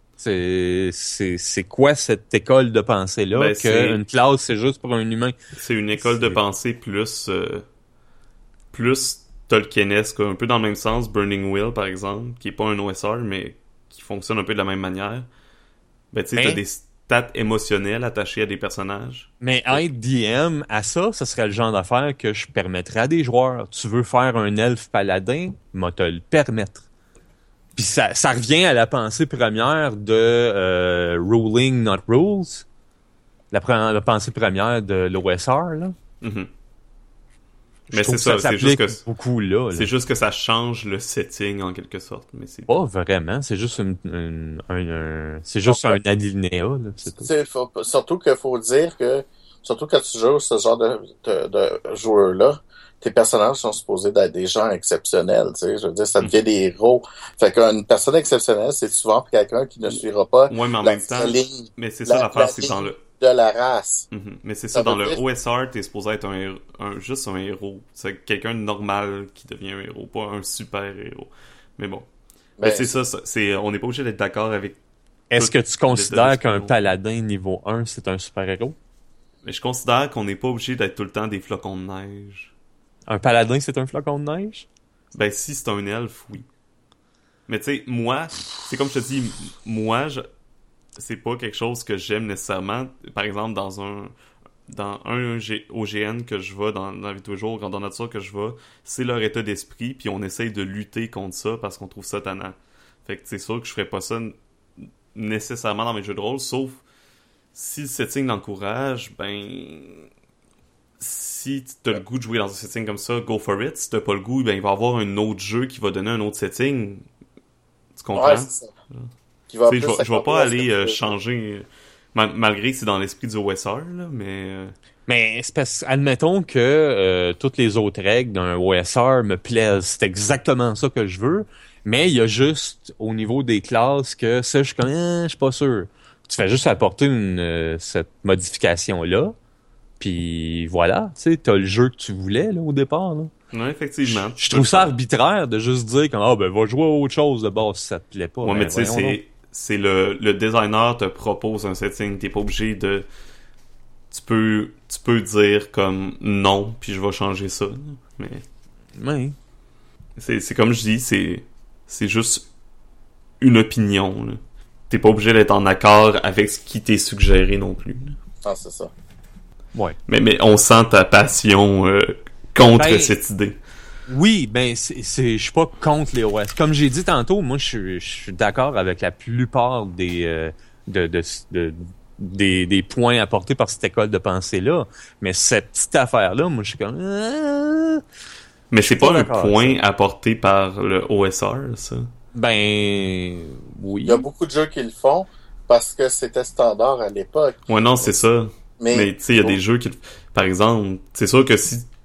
C'est c'est c'est quoi cette école de pensée là Ben, c'est- qu'une classe c'est juste pour un humain? C'est une école de pensée plus. euh, plus Tolkienesque, un peu dans le même sens. Burning Wheel, par exemple, qui est pas un OSR, mais qui fonctionne un peu de la même manière. Ben, tu sais, Mais- t'as des stats émotionnelles attachées à des personnages. Mais être DM à ça, ce serait le genre d'affaire que je permettrais à des joueurs. Tu veux faire un elfe paladin, moi te le permettre. Puis ça, ça revient à la pensée première de euh, Ruling Not Rules. La, pre- la pensée première de l'OSR, là. Mhm. Je Mais c'est ça, c'est juste que beaucoup là. là. c'est juste que ça change le setting en quelque sorte. Mais c'est Pas vraiment, c'est juste une, une- un, un- c'est juste un alinéa, là, c'est surtout qu'il faut dire que, surtout quand tu joues ce genre de, de, de joueurs-là, tes personnages sont supposés d'être des gens exceptionnels, tu sais. Je veux dire, ça devient des héros. Fait qu'une personne exceptionnelle, c'est souvent quelqu'un qui ne suivra pas Ouais, mais en la, même temps, la ligne. mais c'est ça l'affaire, la c'est dans le de la race. Mhm. Mais c'est ça, Ça dans le dire- OSR, t'es supposé être un, héros- un- juste un héros. C'est quelqu'un de normal qui devient un héros, pas un super héros. Mais bon. Mais Ben, c'est ça, ça, c'est, on n'est pas obligé d'être d'accord avec. Est-ce que tu considères qu'un héros. paladin niveau 1, c'est un super-héros? Mais je considère qu'on n'est pas obligé d'être tout le temps des flocons de neige. Un paladin, c'est un flocon de neige? Ben, si c'est un elfe, oui. Mais tu sais, moi, c'est comme je te dis, moi, je, c'est pas quelque chose que j'aime nécessairement. Par exemple, dans un, dans un OGN que je vais, dans, dans la vie de tous les jours, dans la nature que je vais, c'est leur état d'esprit, puis on essaye de lutter contre ça parce qu'on trouve ça tannant. Fait que c'est sûr que je ferais pas ça nécessairement dans mes jeux de rôle, sauf si le setting l'encourage, ben si t'as le goût de jouer dans un setting comme ça, go for it. Si t'as pas le goût, ben il va y avoir un autre jeu qui va donner un autre setting. Tu comprends? ouais, c'est ça. Qui va je vais, je vais pas aller euh, changer, mal- malgré que c'est dans l'esprit du OSR, là, mais... euh, Mais c'est parce admettons que euh, toutes les autres règles d'un OSR me plaisent. C'est exactement ça que je veux. Mais il y a juste au niveau des classes que ça, je suis comme, Ah, je suis pas sûr. Tu fais juste apporter une, euh, cette modification-là. Puis voilà, tu sais, t'as le jeu que tu voulais là, au départ. Là. Ouais, effectivement. Je trouve ça arbitraire de juste dire comme, ah ben va jouer à autre chose de base si ça te plaît pas. Ouais, Ben, mais tu sais, c'est, c'est le, le designer te propose un setting, t'es pas obligé de... Tu peux, tu peux dire comme non, puis je vais changer ça. Mais c'est, c'est comme je dis, c'est, c'est juste une opinion. là. T'es pas obligé d'être en accord avec ce qui t'est suggéré non plus. là. Ah, c'est ça. Ouais. Mais, mais on sent ta passion euh, contre Ben, cette idée. Oui, ben c'est, c'est, je suis pas contre les OS. Comme j'ai dit tantôt, moi je suis, je suis d'accord avec la plupart des, euh, de, de, de- des, des points apportés par cette école de pensée là. Mais cette petite affaire là, moi je suis comme. Ah! Mais c'est pas pas un point apporté par le OSR, ça? Ben oui. Il y a beaucoup de jeux qui le font parce que c'était standard à l'époque. Ouais, non, c'est ça. Mais, Mais tu sais, il y a des jeux qui... Par exemple, c'est sûr que si...